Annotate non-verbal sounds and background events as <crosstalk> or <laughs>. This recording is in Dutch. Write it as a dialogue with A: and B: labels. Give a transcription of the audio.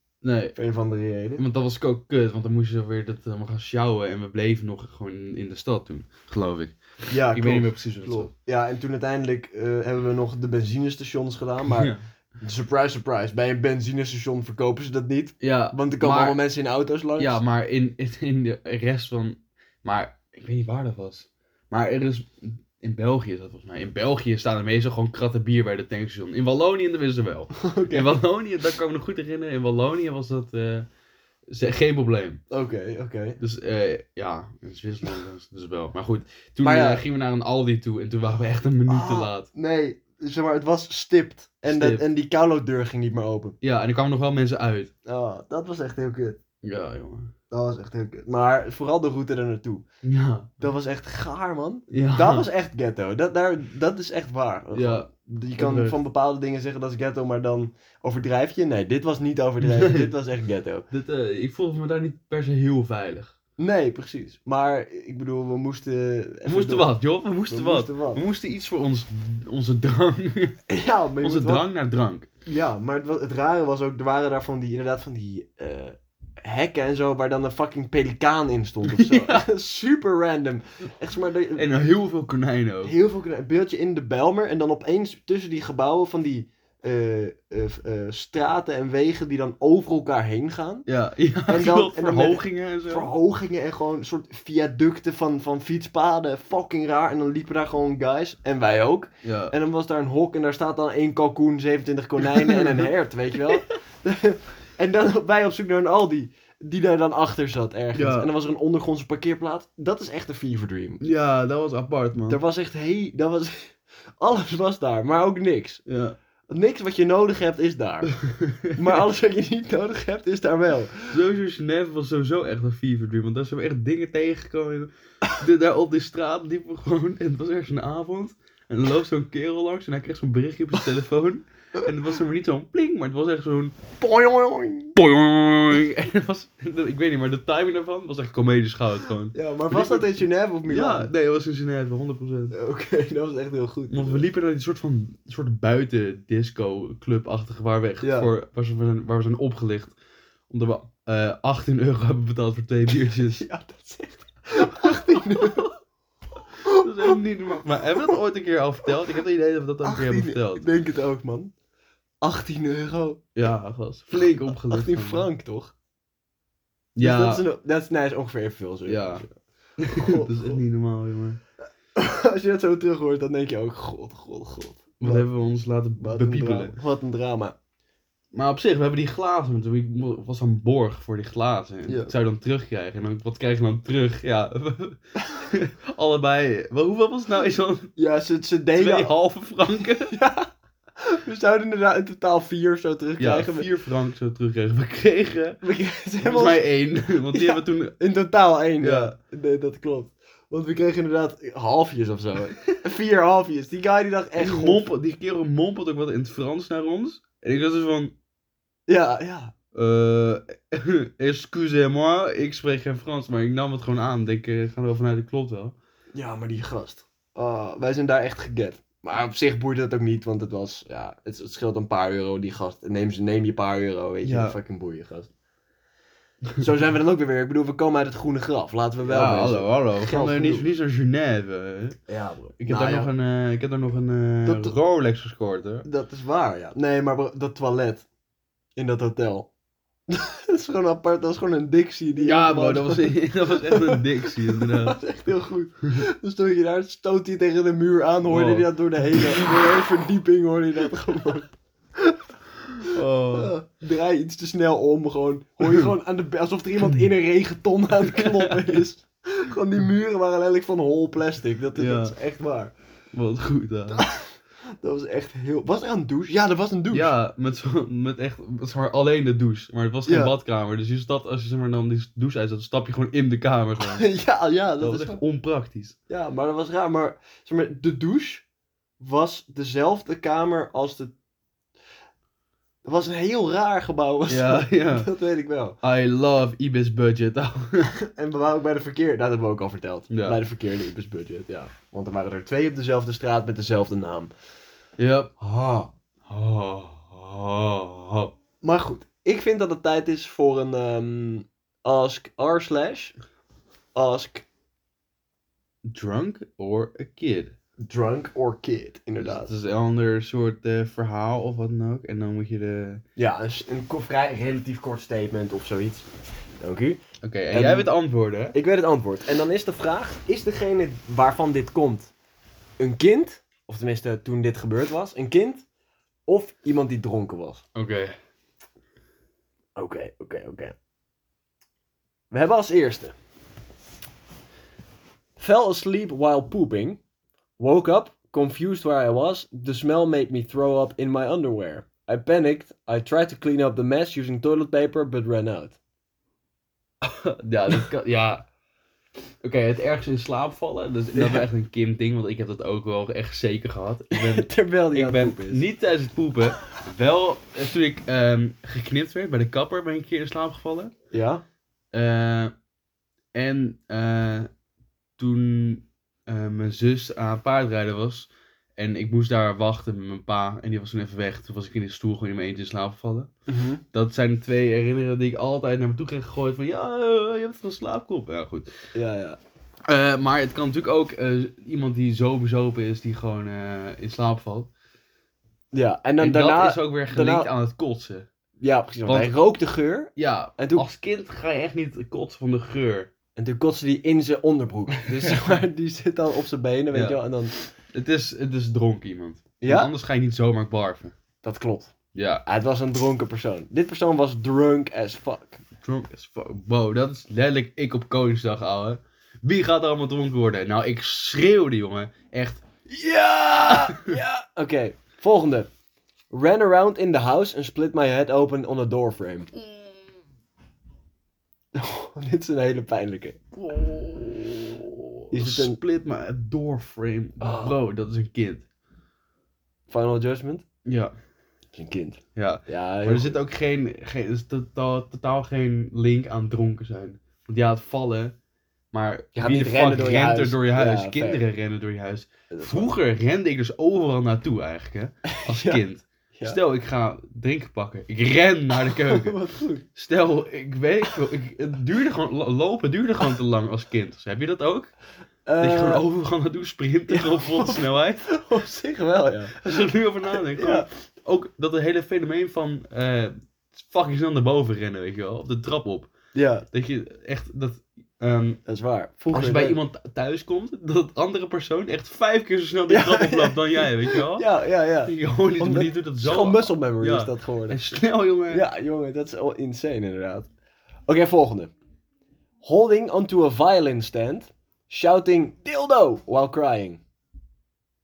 A: nee.
B: Voor een van de reden.
A: Want dat was ook kut, want dan moest je weer dat allemaal gaan sjouwen. En we bleven nog gewoon in de stad toen, geloof ik.
B: Ja,
A: ik weet niet meer precies hoe dat
B: Klopt. Ja, en toen uiteindelijk eh, hebben we nog de benzinestations gedaan.
A: zat.
B: Maar
A: Ja.
B: surprise, surprise. Bij een benzinestation verkopen ze dat niet.
A: Ja,
B: Want er komen
A: Maar-
B: allemaal mensen in auto's langs.
A: ja, maar in, in, in de rest van... Maar ik weet niet waar dat was. Maar er is... In België is dat volgens mij. In België staan er meestal gewoon kratten bier bij de tankstation. In Wallonië dat wisten ze wel.
B: <laughs> Oké.
A: In Wallonië, dat kan ik me nog goed herinneren. In Wallonië was dat eh, ze- geen probleem.
B: Oké, oké.
A: Dus eh, ja, in Zwitserland was het dus wel. Maar goed, toen
B: Maar ja.
A: eh, gingen we naar een Aldi toe en toen waren we echt een minuut te
B: Ah.
A: laat.
B: Nee, zeg maar, het was stipt. En, dat,
A: Stipt.
B: en die kauwlooddeur ging niet meer open.
A: Ja, en er kwamen nog wel mensen uit.
B: Oh, dat was echt heel kut.
A: Ja, jongen.
B: Dat was echt heel kut. Maar vooral de route er naartoe.
A: Ja.
B: Dat was echt gaar, man.
A: ja. <laughs>
B: Dat was echt ghetto. Dat, daar, dat is echt waar.
A: Ja.
B: Je
A: leuk.
B: kan van bepaalde dingen zeggen dat is ghetto, maar dan overdrijf je. Nee, dit was niet overdrijven.
A: <laughs> Nee.
B: dit was echt ghetto.
A: Dit, eh, ik voelde me daar niet per se heel veilig.
B: Nee, precies. Maar ik bedoel, we moesten.
A: We moesten wat, joh. We moesten
B: We
A: wat.
B: moesten wat.
A: We moesten iets voor ons, onze drang.
B: Ja, maar <laughs> je
A: onze
B: moet wel-
A: drang naar drank.
B: Ja, maar het, wa- het rare was ook, er waren daar van die, inderdaad van die eh, hekken en zo, waar dan een fucking pelikaan in stond of
A: <laughs>
B: zo. <laughs> Super random. Echt maar, de-
A: En heel veel konijnen ook.
B: heel veel kle- een beeldje in de Belmer en dan opeens tussen die gebouwen van die eh, eh, eh, straten en wegen die dan over elkaar heen gaan.
A: Ja, <laughs> ja
B: En
A: en
B: dan- en dan met-
A: verhogingen en zo.
B: Verhogingen en gewoon een soort viaducten van, van fietspaden. Fucking raar. En dan liepen daar gewoon guys. En wij ook.
A: Ja.
B: En dan was daar een hok en daar staat dan één kalkoen, 27 konijnen en een hert, weet je wel. <laughs> en dan wij op zoek naar een Aldi, die daar dan achter zat ergens.
A: Ja.
B: En dan was er een ondergrondse parkeerplaats. Dat is echt een fever dream.
A: ja, dat was apart, man.
B: Er was echt heel... Dat was... <laughs> Alles was daar, maar ook niks.
A: Ja.
B: Niks wat je nodig hebt is daar. Maar alles wat je niet nodig hebt is daar wel.
A: Sowieso Genève was sowieso echt een fever dream. Want daar zijn we echt dingen tegengekomen. De- daar op die straat liepen we gewoon. En het was ergens een avond. En er loopt zo'n kerel langs en hij kreeg zo'n berichtje op
B: <laughs>
A: zijn telefoon. En het was maar niet zo'n pling, maar het was echt zo'n.
B: Poioioioing.
A: poing. <laughs> En het was, ik weet niet, maar de timing daarvan was echt comedisch goud gewoon.
B: Ja, maar was dat in Genève of
A: Ja,
B: Milaan?
A: nee, het was in Genève, 100%.
B: <laughs> Oké, dat was echt heel goed.
A: Want we liepen naar een soort van soort buiten disco clubachtige waar we echt
B: Ja.
A: voor waar we, zijn, waar we zijn opgelicht. Omdat we eh 18 euro <laughs> hebben betaald voor twee biertjes.
B: <laughs> Ja, dat is echt... 18 euro.
A: Dat is echt niet normaal. Maar hebben we dat ooit een keer al verteld? Ik heb het idee dat we dat al een keer hebben
B: 18
A: verteld.
B: Ik denk het ook, man. 18 euro.
A: Ja, gast. Flink opgelucht.
B: 18
A: man.
B: frank, toch?
A: Ja,
B: Dus dat is, Oh. een, dat is, nee, is ongeveer evenveel, zo.
A: Ja.
B: God,
A: <laughs> dat is echt niet normaal, jongen.
B: <laughs> Als je dat zo terug hoort, dan denk je ook, god, god, god.
A: Wat hebben we ons laten
B: wat een
A: bepiepelen.
B: drama. Wat een drama.
A: Maar op zich, we hebben die glazen. want Ik mo- was aan borg voor die glazen. En
B: Ja.
A: Ik zou dan terugkrijgen. En dan, wat krijg je dan terug? Ja. <laughs> Allebei. Maar hoeveel was het nou? Is dan
B: Ja, ze,
A: twee
B: ze delen...
A: halve
B: <laughs>
A: franken?
B: We zouden inderdaad in totaal vier of zo
A: Ja,
B: terugkrijgen. We-
A: vier frank zo terugkrijgen. We kregen
B: <laughs> we kregen ze
A: volgens
B: helemaal
A: mij één. <laughs> Want die
B: Ja.
A: hebben we toen...
B: in totaal één. Ja.
A: Ja.
B: Nee, dat klopt. Want we kregen inderdaad halfjes of
A: <laughs>
B: zo. vier halfjes. Die guy die dacht echt...
A: En die,
B: god.
A: mompel, die kerel mompelt ook wat in het Frans naar ons. En ik was dus van,
B: Ja, ja.
A: eh <laughs> excusez-moi, ik spreek geen Frans, maar ik nam het gewoon aan. Ik denk, eh, ik ga er wel vanuit, dat klopt wel.
B: Ja, maar die gast. Ah, wij zijn daar echt geget. Maar op zich boeit dat ook niet, want het was, ja, het, het scheelt een paar euro die gast. Neem, ze- neem je paar euro, weet je,
A: Ja.
B: fucking boeien gast. Zo zijn we dan ook weer weer. Ik bedoel, we komen uit het groene graf. Laten we wel.
A: ja,
B: wezen.
A: hallo, hallo. Ga
B: Geld
A: nou
B: genoeg.
A: niet, niet naar Genève. hè.
B: Ja, bro.
A: Ik heb,
B: Nou
A: daar
B: ja,
A: nog een, eh, ik heb daar nog een eh,
B: Dat- dat-
A: Rolex gescoord, hè.
B: Dat is waar, ja. Nee, maar bro, dat toilet in dat hotel. <laughs> dat is gewoon apart. Dat is gewoon een Dixie. Die
A: Ja, bro,
B: gewoon- <laughs>
A: dat was, <laughs> dat was echt een <laughs> dictie, inderdaad.
B: Dat was echt heel goed. Dan stond je daar, stoot hij tegen de muur aan, hoorde
A: Wow.
B: je dat door de hele, door de hele verdieping, hoorde je dat gewoon.
A: Oh.
B: Ah, draai iets te snel om, gewoon. Hoor je gewoon aan de be- alsof er iemand in een regenton aan het kloppen is. gewoon die muren waren letterlijk van hol plastic. Dat, is-
A: Ja.
B: dat is echt waar.
A: Wat goed, hè.
B: Dat was echt heel. Was er een douche? Ja, er was een douche.
A: Ja, met, zo, met echt zeg maar, alleen de douche. Maar het was geen
B: Ja.
A: badkamer. Dus je stapt, als je zeg maar, dan die douche uit, dan stap je gewoon in de kamer. <laughs> Gewoon.
B: <laughs> ja, ja, dat,
A: Dat
B: is
A: was echt <laughs> onpraktisch.
B: Ja, maar dat was raar. Maar, zeg maar de douche was dezelfde kamer als de. Het was een heel raar gebouw. Was
A: Ja,
B: dat.
A: ja.
B: <laughs> dat weet ik wel.
A: I love Ibis budget. <laughs>
B: En we waren ook bij de verkeer. Nou, dat hebben we ook al verteld.
A: Ja.
B: Bij de verkeerde Ibis budget, ja. Want er waren er twee op dezelfde straat met dezelfde naam.
A: Yep.
B: Ha.
A: Oh, oh, oh.
B: Maar goed, ik vind dat het tijd is voor een ehm, Ask R slash Ask
A: Drunk or a kid.
B: Drunk or Kid,
A: Dus
B: inderdaad.
A: het is een ander soort eh, verhaal of wat dan ook. En dan moet je de...
B: Ja, een, s- een ko- vrij relatief kort statement of zoiets. Dank u.
A: Oké, en,
B: En-
A: jij weet de antwoorden, hè?
B: Ik weet het antwoord. En dan is de vraag, is degene waarvan dit komt een kind? Of tenminste, toen dit gebeurd was, een kind? Of iemand die dronken was?
A: Oké.
B: Oké, oké, oké. We hebben als eerste. Fell asleep while pooping. Woke up, confused where I was. The smell made me throw up in my underwear. I panicked. I tried to clean up the mess using toilet paper, but ran out.
A: <laughs>
B: <laughs>
A: Ja, dat kan, ja. Oké, het ergste in slaap vallen, dat is, dat is
B: Ja.
A: echt een kind ding, want ik heb dat ook wel echt zeker gehad. Ik
B: <laughs>
A: ben,
B: Terwijl die
A: ik
B: aan
A: ben
B: het poepen is.
A: niet tijdens het poepen, wel eh, toen ik ehm, geknipt werd bij de kapper ben ik een keer in slaap gevallen.
B: Ja?
A: Eh, en eh, toen eh, mijn zus aan het paardrijden was en ik moest daar wachten met mijn pa en die was toen even weg, toen was ik in de stoel gewoon in mijn eentje in slaap gevallen. Dat zijn de twee herinneringen die ik altijd naar me toe kreeg gegooid van ja, eh, je hebt van slaapkop. Ja, goed.
B: Ja, ja.
A: Eh, maar het kan natuurlijk ook eh, iemand die zo bezopen is, die gewoon eh, in slaap valt.
B: Ja, en
A: En,
B: dan Nou, daarna...
A: dat is ook weer gelinkt
B: daarna-
A: aan het kotsen.
B: Ja, precies. Want
A: Want-
B: hij rook de geur.
A: Ja,
B: En toen-
A: als kind ga je echt niet kotsen van de geur.
B: En toen kotste hij in zijn onderbroek. <laughs>
A: <laughs>
B: Dus zeg maar, die zit dan op zijn benen,
A: Ja. Mhm.
B: weet je wel. En dan...
A: Het is, het is dronken iemand. Want
B: Ja?
A: anders ga je niet zomaar barven.
B: Dat klopt.
A: Ja,
B: Ah, het was een dronken persoon. Dit persoon was drunk as fuck.
A: drunk as fuck. Wow, dat is letterlijk ik op Koningsdag, ouwe. Wie gaat er allemaal dronken worden? Nou, ik schreeuwde, jongen. Echt.
B: <laughs> Ja! Ja! Oké, volgende. Ran around in the house and split my head open on a doorframe. <laughs> dit is een hele pijnlijke. Is het een-
A: split, maar een doorframe.
B: Oh.
A: Bro, dat is een kind.
B: Final judgment?
A: Ja,
B: Dat is een kind.
A: ja.
B: Ja, heel
A: Maar er
B: goed.
A: zit ook geen, geen er is totaal, totaal geen link aan dronken zijn. Want ja, het vallen, maar
B: gaat
A: wie
B: niet
A: de
B: rennen
A: fuck
B: door je
A: rent er
B: huis.
A: door je huis?
B: Ja,
A: Kinderen rennen door je huis.
B: Dat is waar.
A: Vroeger rende ik dus overal naartoe eigenlijk, hè, als
B: <laughs> Ja,
A: kind.
B: ja.
A: Stel, ik ga drinken pakken. Ik ren naar de
B: <laughs>
A: keuken.
B: Wat goed.
A: Stel, ik weet veel, ik, het duurde gewoon, lo- lopen duurde gewoon te lang als kind. Dus heb je dat ook? Dat je gewoon
B: Eh,
A: overal naartoe sprinten op volle snelheid?
B: <laughs> op zich wel, ja.
A: <laughs> Als je er nu over nadenkt.
B: Ja.
A: gewoon Ook dat het hele fenomeen van eh, fucking snel naar boven rennen, weet je wel. Op de trap op.
B: Ja,
A: Dat je echt dat. ehm,
B: dat is waar.
A: als
B: Vroeger
A: je bij
B: deed-
A: iemand th- thuis komt, dat het andere persoon echt vijf keer zo snel de
B: Ja.
A: trap oploopt dan jij, weet je wel.
B: Ja, ja, ja.
A: Dat je gewoon niet,
B: Omdat-
A: niet doet dat
B: Het
A: zo.
B: is gewoon muscle memory
A: Ja.
B: is dat geworden.
A: En snel, jongen.
B: Ja, jongen, dat is al insane inderdaad. Oké, volgende. Holding onto a violin stand, shouting dildo while crying.